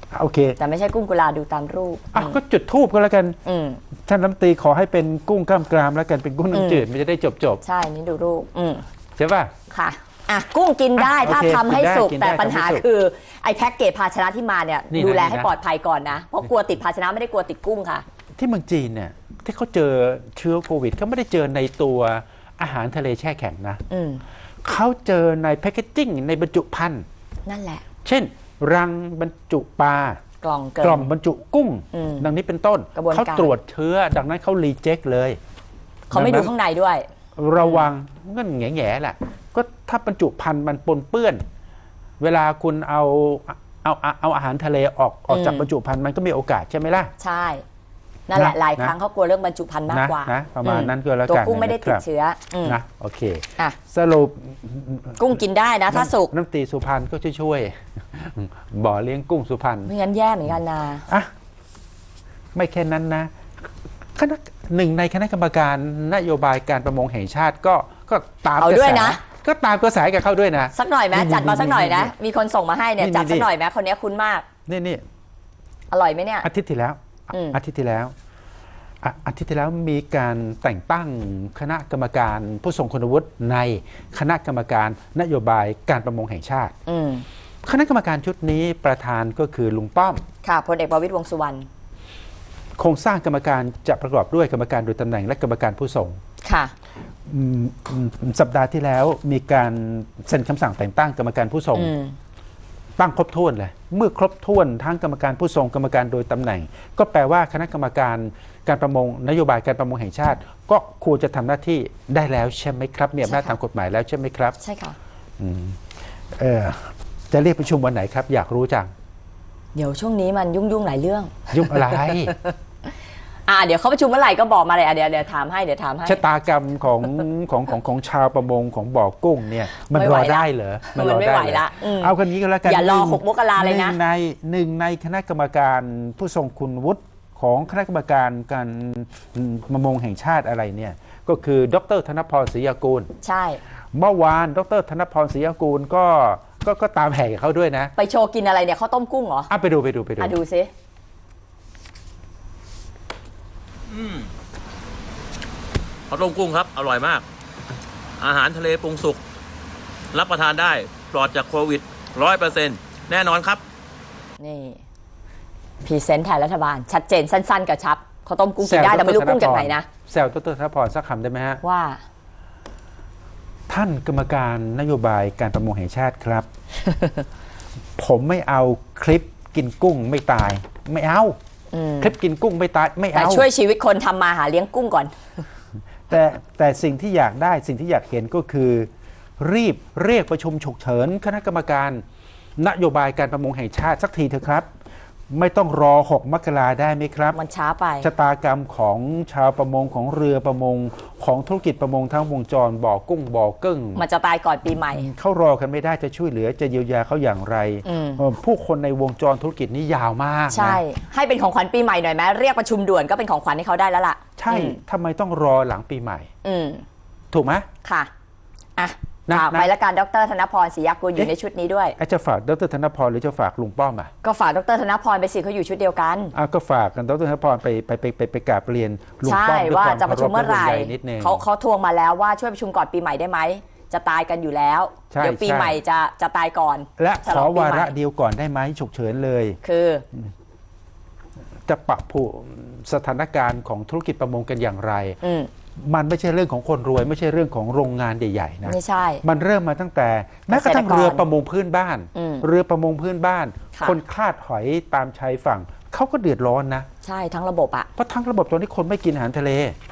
โอเคแต่ไม่ใช่กุ้งกุลาดูตามรูปอะก็จุดทูบก็แล้วกัน อืม ท่านรัฐมนตรีขอให้เป็นกุ้งกล้ามกรามแล้วกันเป็นกุ้งน้ำจืดมันจะได้จบจบใช่นี่ดูรูป อืมๆ ใช่ป่ะ ค่ะอะกุ้งกินได้อะถ้าโอเคทำให้กินได้สุกกินได้แต่ปัญหาทำให้สุกคือไอ้แพ็กเกจภาชนะที่มาเนี่ยนี่นะดูแลนี่นะให้ปลอดภัยก่อนนะ เพราะกลัวติดภาชนะไม่ได้กลัวติดกุ้งค่ะ ที่เมืองจีนเนี่ยที่เขาเจอเชื้อโควิดเขาไม่ได้เจอในตัวอาหารทะเลแช่แข็งนะอืมเขาเจอในแพคเกจจิ้งในบรรจุภัณฑ์นั่นแหละ เช่น รังบรรจุปลา กล่องเกิกล่องบรรจุกุ้ง อืมดังนี้เป็นต้นกระบวนการ เขาตรวจเชื้อ ดังนั้นเขารีเจ็คเลย เขาไม่ดูข้างในด้วย ระวังเงื่อนแง่ๆแหละก็ถ้าบรรจุภัณฑ์มันปนเปื้อน เวลาคุณเอาเอาเอาเอาอาหารทะเลออกออกจากอืมบรรจุภัณฑ์มันก็มีโอกาสใช่ไหมล่ะใช่นั่นแหละนะหลายนะครั้งเขากลัวเรื่องบรรจุภัณฑ์มากนะกว่านะประมาณอืนั้นก็แล้วตัวกันกุ้งไม่ได้ติดนะครับเชื้ออืมนะโอเคอะสรุปกุ้งกินได้นะ ถ้าสุกน้ำตีสุพรรณก็ช่วยๆบ่อเลี้ยงกุ้งสุพรรณไม่งั้นแย่เหมือนกันนะอะไม่แค่นั้นนะคณะ หนึ่งในคณะกรรมการนโยบายการประมงแห่งชาติก็ก็ตามเอากระด้วยแสนะ ก็ตามกระแสกับเขาด้วยนะ สักหน่อยไหมนี่จัดมาสักหน่อยนะนี่มีคนส่งมาให้เนี่ยนี่จัดสันี่กหน่อยไหมคนนี้คุ้นมาก นี่นี่อร่อยไหมเนี่ย อาทิตย์ที่แล้ว อืม อาทิตย์ที่แล้วอะอาทิตย์ที่แล้วมีการแต่งตั้งคณะกรรมการผู้ทรงคุณวุฒิในคณะกรรมการนโยบายการประมงแห่งชาติ อืมคณะกรรมการชุดนี้ประธานก็คือลุงป้อม ค่ะพลเอกประวิตรวงษ์สุวรรณ โครงสร้างกรรมการจะประกอบด้วยกรรมการโดยตำแหน่งและกรรมการผู้ทรงค่ะอืมอืมสัปดาห์ที่แล้วมีการเซ็นคำสั่งแต่งตั้งกรรมการผู้ทรงอืม ตั้งครบถ้วนเลย เมื่อครบถ้วนทั้งกรรมการผู้ทรงกรรมการโดยตำแหน่ง ก็แปลว่าคณะกรรมการการประมงนโยบายการประมงแห่งชาติ ก็ควรจะทำหน้าที่ได้แล้วใช่ไหมครับมีอำนาจใช่ค่ะ ตามกฎหมายแล้วใช่ไหมครับใช่ค่ะอืมเออจะเรียกประชุมวันไหนครับ อยากรู้จัง เดี๋ยวช่วงนี้มันยุ่งยุ่งๆหลายเรื่อง ยุ่งอะไร อ่าเดี๋ยวเขาประชุมเมื่อไหร่ก็บอกมาเลยอะเดี๋ยวเดี๋ยวถามให้เดี๋ยวถามให้ชะตากรรมของของของของชาวประมงของบ่อกุ้งเนี่ยมันไม่รไหวอละได้เหรอมันรอไม่ด้ไหวเรละอืมเอากันนี้ก็แล้วกันอย่ารอนึ่งหกมกราเลยนะหงในหนึ่งในคณะกรรมการผู้ทรงคุณวุฒิของคณะกรรมการการประมงแห่งชาติอะไรเนี่ยก็คือดรธนพรศรียากูล ใช่ เมื่อวานดรธนพรศรียากูลก็ก็ก็ตามแห่กับเขาด้วยนะ ไปโชว์กินอะไรเนี่ยข้าวต้มกุ้งเหรออะไปดูไปดูไปดูอะดูซิ ข้าวต้มกุ้งครับ อร่อยมาก อาหารทะเลปรุงสุก รับประทานได้ปลอดจากโควิดร้อยเปอร์เซ็นแน่นอนครับ นี่พรีเซนต์แทนรัฐบาล ชัดเจนสั้นๆกระชับข้าวต้มกุ้งกินได้แต่ไม่รู้กุ้งจากไหนนะแซวดรธนพรสักคำได้ไหมฮะ ว่า ท่านกรรมการนโยบายการประมงแห่งชาติครับ ผมไม่เอาคลิปกินกุ้งไม่ตาย ไม่เอาอืม คลิปกินกุ้งไม่ตายไม่แต่เอาช่วยชีวิตคนทำมาหาเลี้ยงกุ้งก่อน แต่แต่สิ่งที่อยากได้สิ่งที่อยากเห็นก็คือ รีบเรียกประชุมฉุกเฉิน คณะกรรมการ นโยบายการประมงแห่งชาติสักทีเถอะครับ ไม่ต้องรอ 6 มกราได้ไหมครับ มันช้าไป ชะตากรรมของชาวประมงของเรือประมง ของธุรกิจประมงทั้งวงจรบ่อกุ้งบ่อเกิ้ง มันจะตายก่อนปีใหม่ เขารอกันไม่ได้จะช่วยเหลือจะเยียวยาเขาอย่างไรอืมเอ่อผู้คนในวงจรธุรกิจนี้ยาวมากนะใช่ ให้เป็นของขวัญปีใหม่หน่อยไหมเรียกประชุมด่วนก็เป็นของขวัญให้เขาได้แล้วล่ะ ใช่อืมทำไมต้องรอหลังปีใหม่ อืมถูกไหมค่ะอะ นะฝากนะไปละกันดรธนพรศรียากุลอยู่เอ๊ะในชุดนี้ด้วยอาจจะฝากดรธนพรหรือจะฝากลุงป้อมอะก็ฝากดรธนพรไปสิเขาอยู่ชุดเดียวกันอะก็ฝากกันดรธนพรไปไปไปไปไปกราบเรียนลุงใช่ป้อมด้วยว่าความจะประชุมเมื่อไหร่คาพและห่วงใยนิดนึงเขาเขาทวงมาแล้วว่าช่วยประชุมก่อนปีใหม่ได้ไหมจะตายกันอยู่แล้วใช่เดี๋ยวปีใช่ใหม่จะจะตายก่อน และฉขลองปีวาใหม่ระเดียวก่อนได้ไหมฉุกเฉินเลย คือ จะปรับผู้สถานการณ์ของธุรกิจประมงกันอย่างไรอื มมันไม่ใช่เรื่องของคนรวย ไม่ใช่เรื่องของโรงงานใหญ่ๆนะไม่ใช่ มันเริ่มมาตั้งแต่แม้กระทั่งเกษตรกรเรือประมงพื้นบ้าน อืมเรือประมงพื้นบ้าน ค่ะ คนคลาดหอยตามชายฝั่งเขาก็เดือดร้อนนะ ใช่ทั้งระบบอะ เพราะทั้งระบบตอนนี้คนไม่กินอาหารทะเล